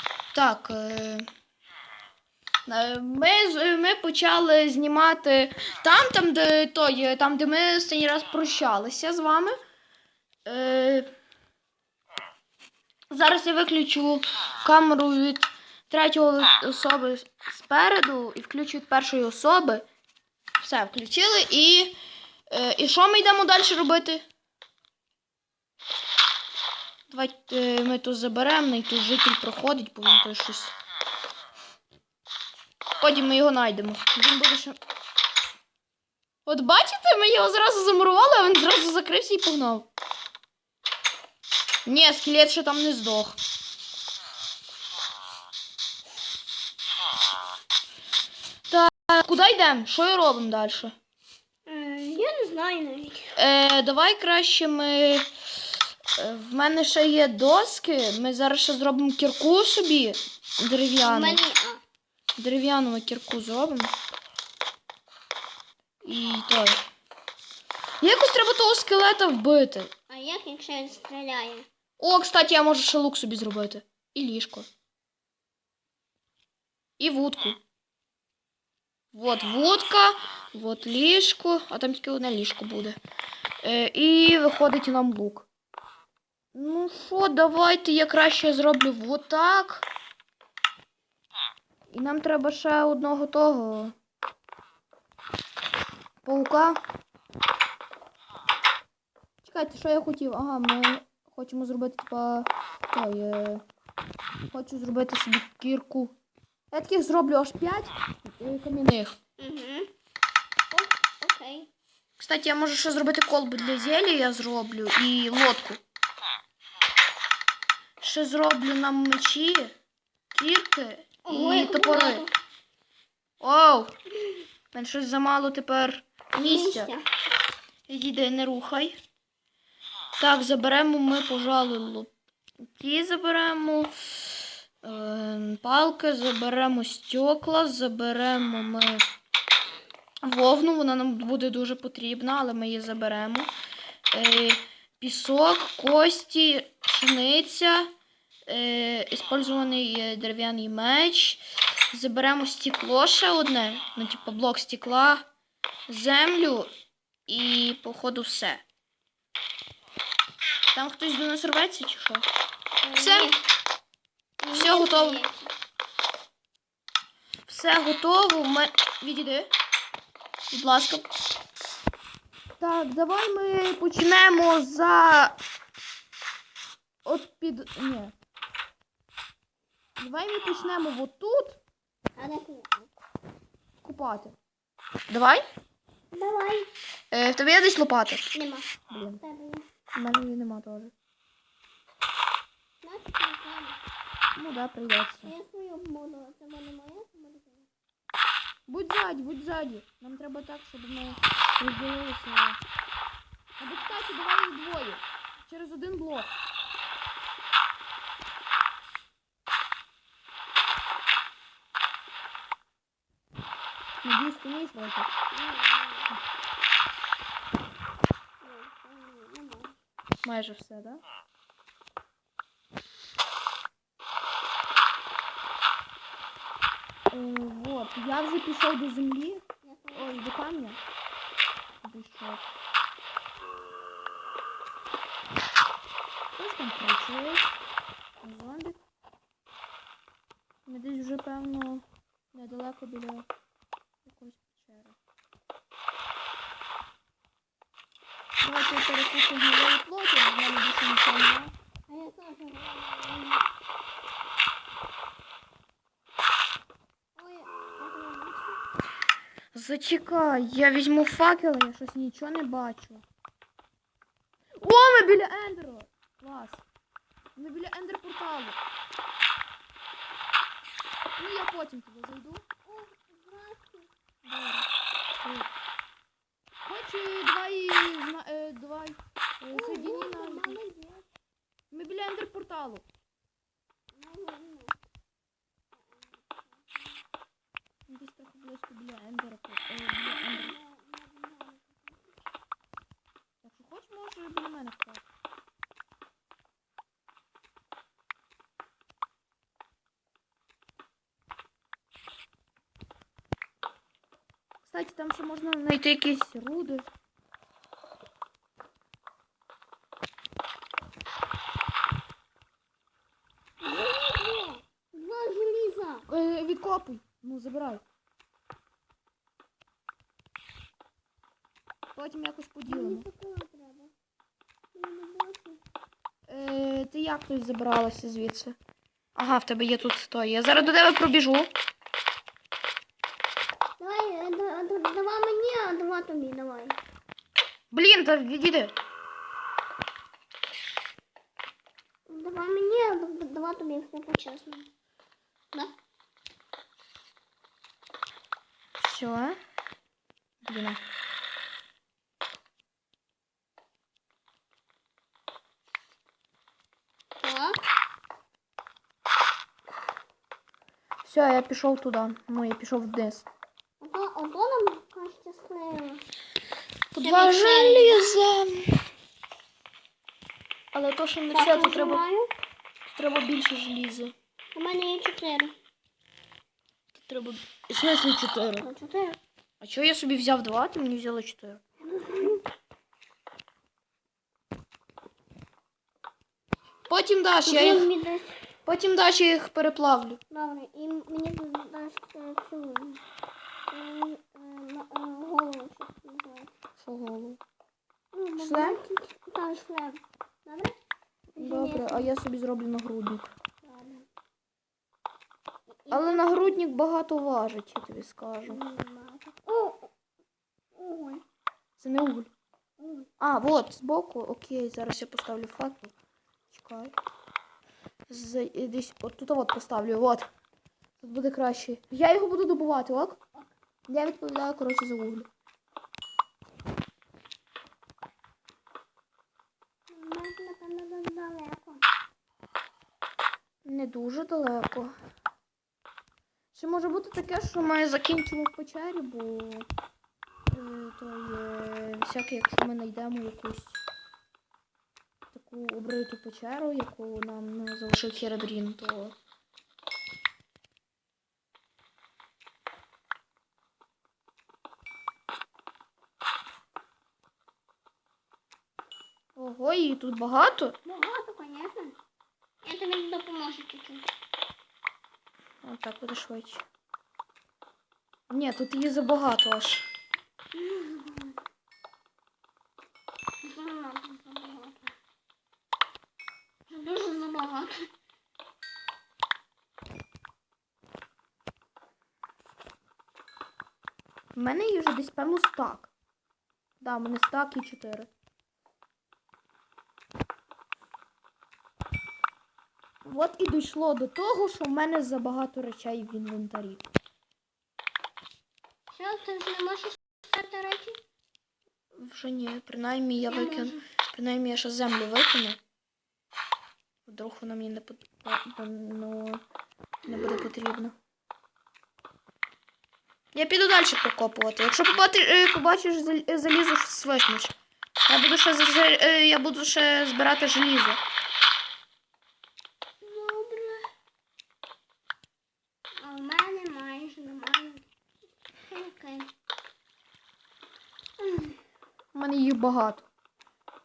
Так. Е... е, Ми, з- ми почали знімати там, там, де той, е, там, де ми останній раз прощалися з вами. Зараз я виключу камеру від третьої особи спереду і включу від першої особи. Все, включили і. Е, і що ми йдемо далі робити? Давайте е, ми тут заберемо, і тут житель проходить, бо він тут щось. Потім ми його знайдемо. Він буде ще. От бачите, ми його зразу замурували, а він зразу закрився і погнав. Ні, скелет ще там не здох. Так, куди йдемо? Що робимо далі? Е, Я не знаю навіть. Е, давай краще ми. е, В мене ще є доски. Ми зараз ще зробимо кірку собі дерев'яну. мене а. Дерев'яну ми кірку зробимо. І той. Якось треба того скелета вбити. А як якщо він стріляє? О, кстати, я можу ще лук собі зробити. І ліжко. І вудку. Вот вудка, вот ліжко, а там тільки одне ліжко буде. Е, і виходить нам лук. Ну що, давайте я краще зроблю вот так. І нам треба ще одного того. Паука. Чекайте, що я хотів? Ага, ми хочемо зробити, типа. Той, е, хочу зробити собі кірку. Я таких зроблю аж 5 кам'яних. Угу. Окей. Кстати, я можу ще зробити колбу для зелля, я зроблю і лодку. Ще зроблю нам мечі, кірки Ого, і топори. Оу! в Мене щось замало тепер місця. Відійди, не рухай. Так, заберемо ми, пожалуй, луки заберемо. Е, палки, заберемо стекла, заберемо ми вовну, вона нам буде дуже потрібна, але ми її заберемо. Е, пісок, кості, пшениця, е, іспользований дерев'яний меч. Заберемо стекло ще одне, ну, типу блок стекла, землю і, походу, все. Там хтось до нас рветься чи що? Все. Все готово. Все готово. Ми... Відійди. Будь ласка. Так, давай ми почнемо за. От під. Ні. Давай ми почнемо отут А де куди? купати. Давай. Давай. Е, в тебе є десь лопата? Нема. Блін, Є. мене її нема не. Ну да, прийдеться. Я свою обмовила. Це мене моя, це мене твоя. Будь ззаді, будь ззаді. Нам треба так, щоб ми розділилися. Або, кстати, давай їх двоє. Через один блок. Надіюсь, ти вмієш брати? Майже все, да? Е, вот, я вже пішов до землі. Ой, до камня. Дійшов. Хтось там кричить. Зомбік. Ми десь вже, певно, недалеко біля Я в мене більше нічого. А я теж. Ой, я тебе бачу. Зачекай, я візьму факел, я щось нічого не бачу. О, ми біля Ендеру! Клас. Ми біля Ендер порталу. Ну я потім туди зайду. О, здравствуй. Добре. Привіт. Хоч і ендер порталу. Десь трохи близько біля ендера. Е, Якщо хоч може біля мене впав. Кстати, там ще можна знайти якісь руди. Ну, забирай. Потім якось Мені поділимо. такого треба. Я. Е, ти як тут забралася звідси? Ага, в тебе є тут той. Я зараз до тебе пробіжу. Давай, е, да- да- давай мені, а давай тобі, давай. Блін, та відійди. Давай мені, а давай тобі все по-чесному. Да? Все. Так. Все, я пішов туди. Ну, я пішов вниз. Така щаслива. Тут два желіза. Але то, що не це, то треба, треба більше желіза. У мене є чотири. Треба. В смислі чотири. Ну, чотири. А чого я собі взяв два, ти мені взяла чотири? Потім даш, я їх, мені десь- потім даш я їх переплавлю. Добре, і мені даш е, цю е, е, голову, що голову? Ну, Шлем? Так, шлем. Добре? Добре, а я собі зроблю нагрудник. Але нагрудник багато важить, я тобі скажу. Це не уголь. А, вот, збоку. Окей, зараз я поставлю факел. Чекай. Десь от тут от поставлю, от. Тут буде краще. Я його буду добувати, ок? Я відповідаю, коротше, за далеко. Не дуже далеко. Ще може бути таке, що ми закінчимо в печері, бо е, то є всяке, якщо ми знайдемо якусь таку обриту печеру, яку нам не залишив Херебрін, то. Ого, її тут багато. Багато, звісно. Я тобі допоможу чуть-чуть. О, так буде швидше. Ні, тут її забагато аж. Забагато, забагато. Дуже забагато. У мене її вже десь певно стак. Да, в мене стак і 4. От і дійшло до того, що в мене забагато речей в інвентарі. Що, ти ж не можеш стати речі? Вже ні, принаймні я Я викину. можу. Принаймні я ще землю викину. Вдруг вона мені не, по- ну, не буде потрібна. Я піду далі прокопувати. Якщо е, побачиш е, залізо, свиснеш. Я буду ще, е, я буду ще збирати желізо. Добре. А в мене майже немає. Окей. У мене їх багато.